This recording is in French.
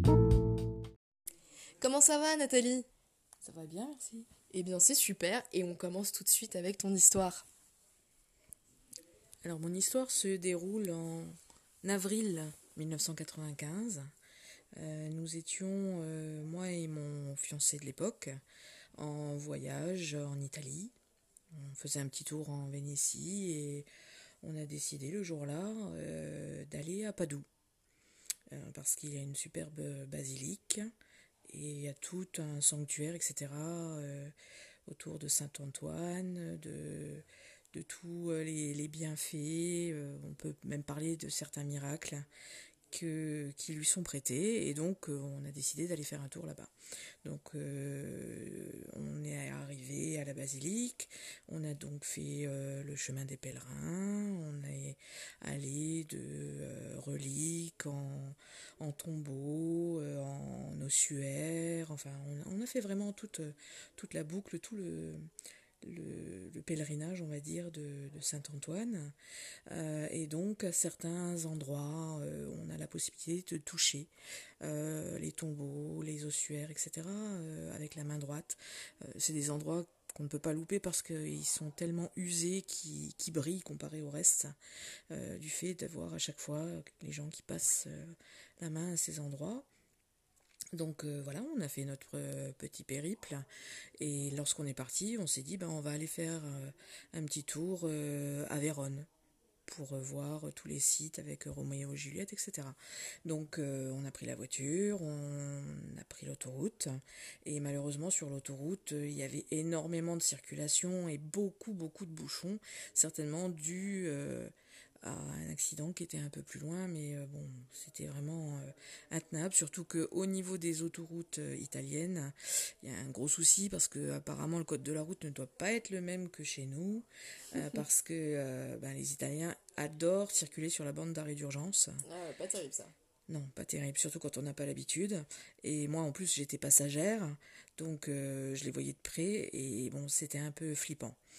Comment ça va Nathalie? Ça va bien, merci. Eh bien c'est super et on commence tout de suite avec ton histoire. Alors mon histoire se déroule en avril 1995. Euh, nous étions, euh, moi et mon fiancé de l'époque, en voyage en Italie. On faisait un petit tour en Vénétie et on a décidé le jour-là euh, d'aller à Padoue. parce qu'il y a une superbe basilique et il y a tout un sanctuaire, etc. autour de Saint-Antoine, de, de tous les, bienfaits. on peut même parler de certains miracles qui lui sont prêtés et donc euh, on a décidé d'aller faire un tour là-bas. Donc euh, on est arrivé à la basilique, on a donc fait euh, le chemin des pèlerins, on est allé de reliques en, en tombeaux, en ossuaires, enfin on, a fait vraiment toute, toute la boucle, tout le le, pèlerinage, on va dire, de, Saint-Antoine. Et donc, à certains endroits, on a possibilité de toucher euh, les tombeaux, les ossuaires, etc., avec la main droite. c'est des endroits qu'on ne peut pas louper parce qu'ils sont tellement usés qui, qui brillent comparé au reste, du fait d'avoir à chaque fois les gens qui passent la main à ces endroits. Donc euh, voilà, on a fait notre euh, petit périple et lorsqu'on est parti, on s'est dit ben on va aller faire euh, un petit tour à Vérone pour voir tous les sites avec Roméo et Juliette, etc. Donc on a pris la voiture, on a pris l'autoroute et malheureusement sur l'autoroute il y avait énormément de circulation et beaucoup beaucoup de bouchons, certainement dû à un accident qui était un peu plus loin, mais euh, bon, c'était vraiment euh, intenable, surtout qu'au niveau des autoroutes euh, italiennes, il y a un gros souci parce que apparemment le code de la route ne doit pas être le même que chez nous, parce que ben, les Italiens adorent circuler sur la bande d'arrêt d'urgence. Ah, pas terrible ça. Non, pas terrible, surtout quand on n'a pas l'habitude. Et moi, en plus, j'étais passagère, donc je les voyais de près, et bon, c'était un peu flippant.